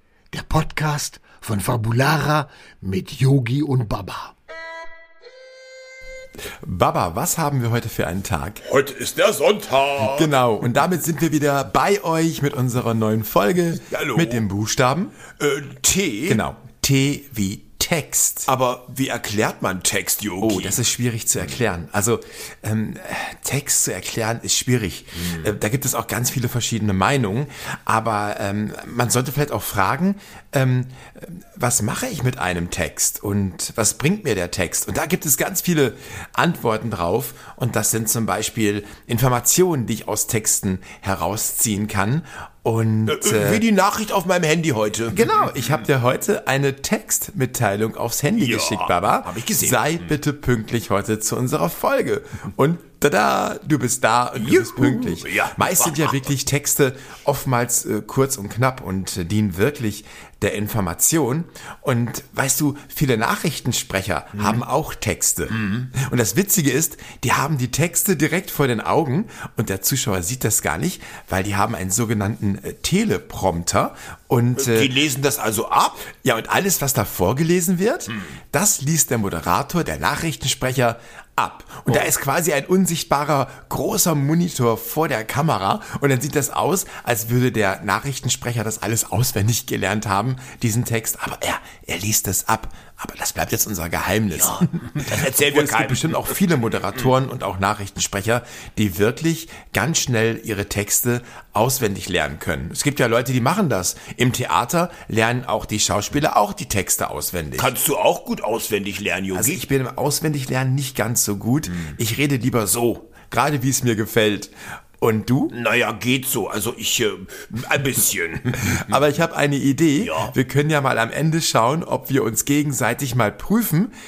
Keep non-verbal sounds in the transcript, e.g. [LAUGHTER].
Der Podcast von Fabulara mit Yogi und Baba. Baba, was haben wir heute für einen Tag? Heute ist der Sonntag. Genau, und damit sind wir wieder bei euch mit unserer neuen Folge Hallo. mit dem Buchstaben. Äh, T. Genau, T wie Text. Aber wie erklärt man Text, Yogi? Oh, das ist schwierig zu erklären. Also ähm, Text zu erklären ist schwierig. Hm. Äh, da gibt es auch ganz viele verschiedene Meinungen. Aber ähm, man sollte vielleicht auch fragen, ähm, was mache ich mit einem Text und was bringt mir der Text? Und da gibt es ganz viele Antworten drauf. Und das sind zum Beispiel Informationen, die ich aus Texten herausziehen kann. Und Äh, wie die Nachricht auf meinem Handy heute. Genau, ich habe dir heute eine Textmitteilung aufs Handy Ja, geschickt, Baba. hab ich gesehen. Mhm. Sei bitte pünktlich heute zu unserer Folge. Und tada, du bist da und du bist Juhu. pünktlich. Ja. Meist sind ja wirklich Texte oftmals äh, kurz und knapp und äh, dienen wirklich der Information. Und weißt du, viele Nachrichtensprecher Mhm. haben auch Texte. Und das Witzige ist, die haben die Texte direkt vor den Augen und der Zuschauer sieht das gar nicht, weil die haben einen sogenannten äh, Teleprompter und äh, Die lesen das also ab? ja, und alles, was da vorgelesen wird, das liest der Moderator, der Nachrichtensprecher ab. Und da ist quasi ein unsichtbarer großer Monitor vor der Kamera. Und dann sieht das aus, als würde der Nachrichtensprecher das alles auswendig gelernt haben, diesen Text. Aber er, er liest das ab. Aber das bleibt jetzt unser Geheimnis. [LAUGHS] Das erzählen Obwohl, wir es gibt keinem. bestimmt auch viele Moderatoren und auch Nachrichtensprecher, die wirklich ganz schnell ihre Texte auswendig lernen können. Es gibt ja Leute, die machen das. Im Theater lernen auch die Schauspieler auch die Texte auswendig. Kannst du auch gut auswendig lernen, Yogi? Also ich bin im Auswendiglernen nicht ganz so gut. Ich rede lieber so, gerade wie es mir gefällt. Und du? naja, geht so. Also ich, äh, [LAUGHS] ein bisschen. Aber ich habe eine Idee. Hm. Ja. Wir können ja mal am Ende schauen, ob wir uns gegenseitig mal prüfen,